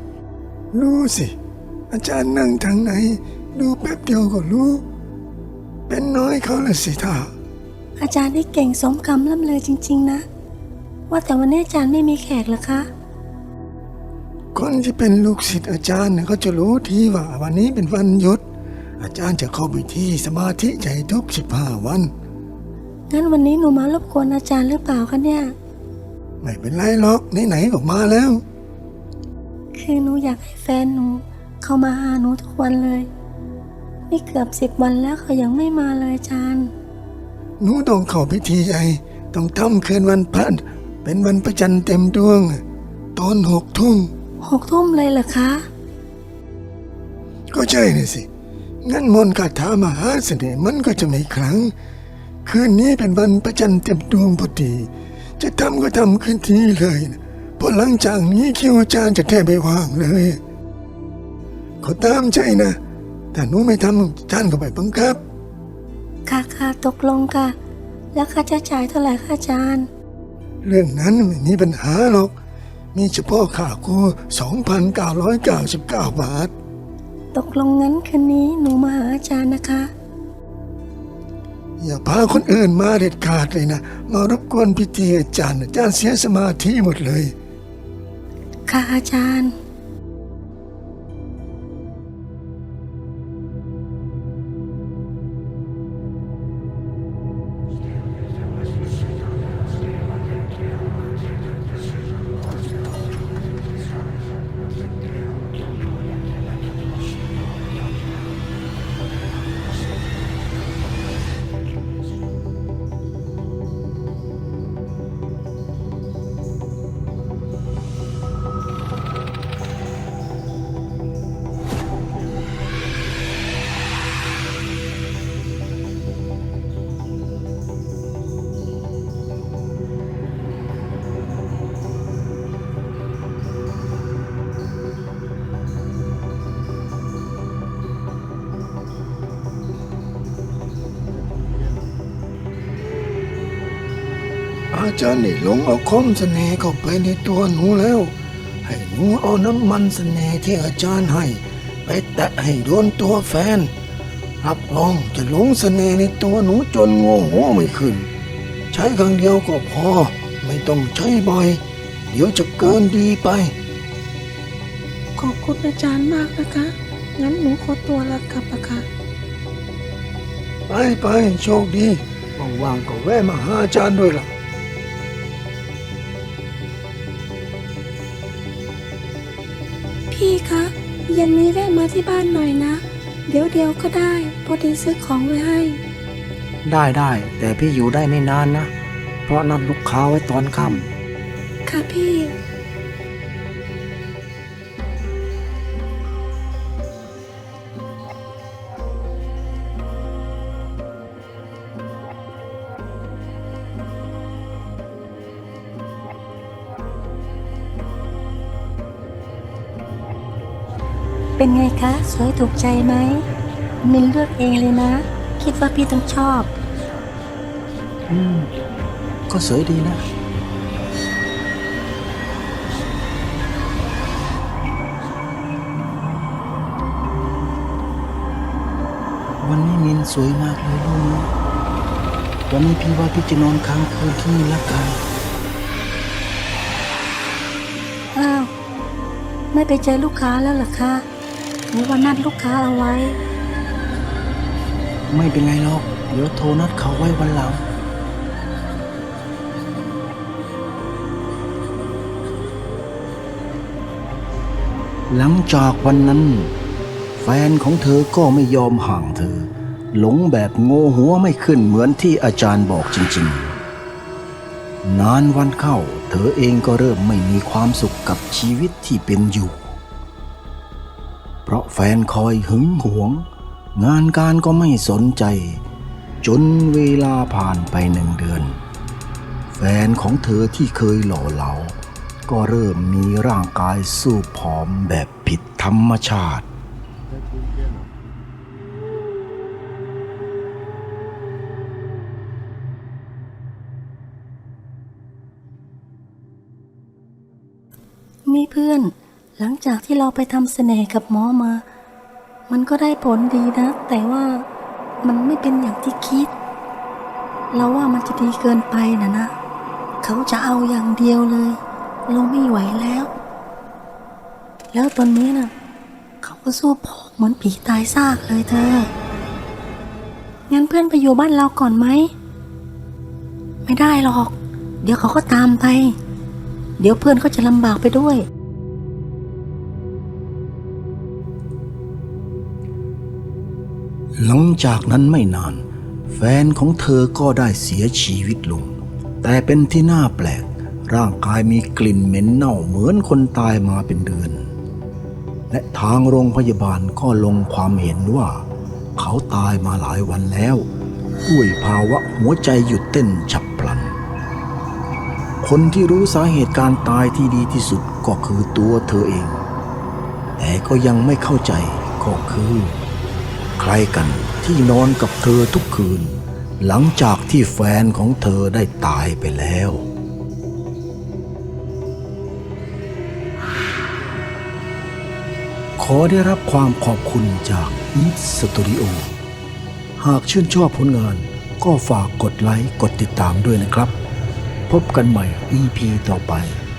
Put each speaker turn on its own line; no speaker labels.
รู้สิ อาจารย์นั่งทางไหน ดูแป๊บเดียวก็รู้ เป็นน้อยเขาละสิท่า
อาจารย์นี่เก่งสมคำล่ำเลยจริง ๆ นะ ว่าแต่วันนี้อาจารย์ไม่มีแขกเหรอคะ
คนที่เป็นลูกศิษย์อาจารย์เนี่ยเขาจะรู้ทีว่าวันนี้เป็นวันหยุด อาจารย์จะเข้าไปที่สมาธิใจทุกสิบห้าวัน
งั้นวันนี้หนูมารบกวนอาจารย์หรือเปล่าคะเนี่ย
ไม่เป็นไรหรอกไหนๆก็มาแล้ว
คือหนูอยากให้แฟนหนู เข้ามาหาหนูทุกวันเลย นี่เกือบสิบวันแล้วเขายังไม่มาเลยอาจารย์
หนูต้องเข้าพิธีใหญ่ต้องทำคืนวันพระ เป็นวันประจันทร์เต็มดวง ตอนหกทุ่ม
หกทุ่มเลยเหรอคะ
ก็ใช่น่ะสิ งั้นมนต์คาถามหาเสน่ห์มันก็จะไม่ครั้ง คืนนี้เป็นวันประจันทร์เต็มดวงพอดี จะทำก็ทำคืนที่เลยนะเพราะหลังจากนี้คิวอาจารย์จะแทบไม่ว่างเลยขอตามใจนะ แต่หนูไม่ทำอาจารย์ก็ไปบังคับ
ค่ะค่ะตกลงค่ะ แล้วค่าใช้จ่ายเท่าไหร่คะอาจารย์
เรื่องนั้นไม่มีปัญหาหรอก มีเฉพาะค่าครู2,999 บาท
ตกลงงั้นคืนนี้หนูมาหาอาจารย์นะคะ
อย่าพาคนอื่นมาเด็ดขาดเลยนะ มารบกวนพิธีอาจารย์อาจารย์เสียสมาธิหมดเลย
ค่ะอาจารย์
อาจารย์ได้หลงเอาคมเสน่ห์เข้าไปในตัวหนูแล้ว ให้หนูเอาน้ำมันเสน่ห์ที่อาจารย์ให้ ไปแตะให้โดนตัวแฟน รับรองจะหลงเสน่ห์ในตัวหนูจนงัวหัวไม่ขึ้น ใช้ครั้งเดียวก็พอ ไม่ต้องใช้บ่อย เดี๋ยวจะเกินดีไป
ขอบคุณอาจารย์มากนะคะ งั้นหนูขอตัวลากลับอะค่ะ
ไปไปโชคดีว่างๆก็แวะมาหาอาจารย์ด้วยล่ะ
เย็นนี้แวะมาที่บ้านหน่อยนะ เดี๋ยวเดียวก็ได้ พอดีซื้อของไว้ให้
ได้ได้แต่พี่อยู่ได้ไม่นานนะ เพราะนัดลูกค้าไว้ตอนค่
ค่ะพี่ เป็นไงคะ สวยถูกใจไหมมินเลือกเองเลยนะ คิดว่าพี่ต้องชอบำ
อืม ก็สวยดีนะ วันนี้มินสวยมากเลยลูกนะวันนี้พี่ว่าพี่จะนอนค้างคืนที่นี่ละกัน
อ้าว ไม่ไปเจอลูกค้าแล้วเหรอคะห รือว่านัดลูกค้าเอาไว้
ไม่เป็นไรหรอก เดี๋ยวโทรนัดเขาไว้วันหลังหลังจากวันนั้น แฟนของเธอก็ไม่ยอมห่างเธอ หลงแบบโง่หัวไม่ขึ้นเหมือนที่อาจารย์บอกจริงๆ นานวันเข้า เธอเองก็เริ่มไม่มีความสุขกับชีวิตที่เป็นอยู่ เพราะแฟนคอยหึงหวง งานการก็ไม่สนใจ จนเวลาผ่านไปหนึ่งเดือน แฟนของเธอที่เคยหล่อเหลา ก็เริ่มมีร่างกายสู้ผอมแบบผิดธรรมชาติ
นี่เพื่อน หลังจากที่เราไปทำเสน่ห์กับหมอมา มันก็ได้ผลดีนะ แต่ว่ามันไม่เป็นอย่างที่คิด เราว่ามันจะดีเกินไปนะนะ เขาจะเอาอย่างเดียวเลย เราไม่ไหวแล้ว แล้วตอนนี้น่ะ เขาก็สู้ผอมเหมือนผีตายซากเลยเธอ งั้นเพื่อนไปอยู่บ้านเราก่อนไหม ไม่ได้หรอก เดี๋ยวเขาก็ตามไป เดี๋ยวเพื่อนก็จะลำบากไปด้วย
หลังจากนั้นไม่นาน แฟนของเธอก็ได้เสียชีวิตลง แต่เป็นที่น่าแปลก ร่างกายมีกลิ่นเหม็นเน่าเหมือนคนตายมาเป็นเดือน และทางโรงพยาบาลก็ลงความเห็นว่า เขาตายมาหลายวันแล้วด้วยภาวะหัวใจหยุดเต้นฉับพลัน คนที่รู้สาเหตุการตายที่ดีที่สุดก็คือตัวเธอเอง แต่ก็ยังไม่เข้าใจก็คือ ใครกันที่นอนกับเธอทุกคืน หลังจากที่แฟนของเธอได้ตายไปแล้ว ขอได้รับความขอบคุณจาก Eat Studio หากชื่นชอบผลงานก็ฝากกดไลค์กดติดตามด้วยนะครับ พบกันใหม่ EP ต่อไป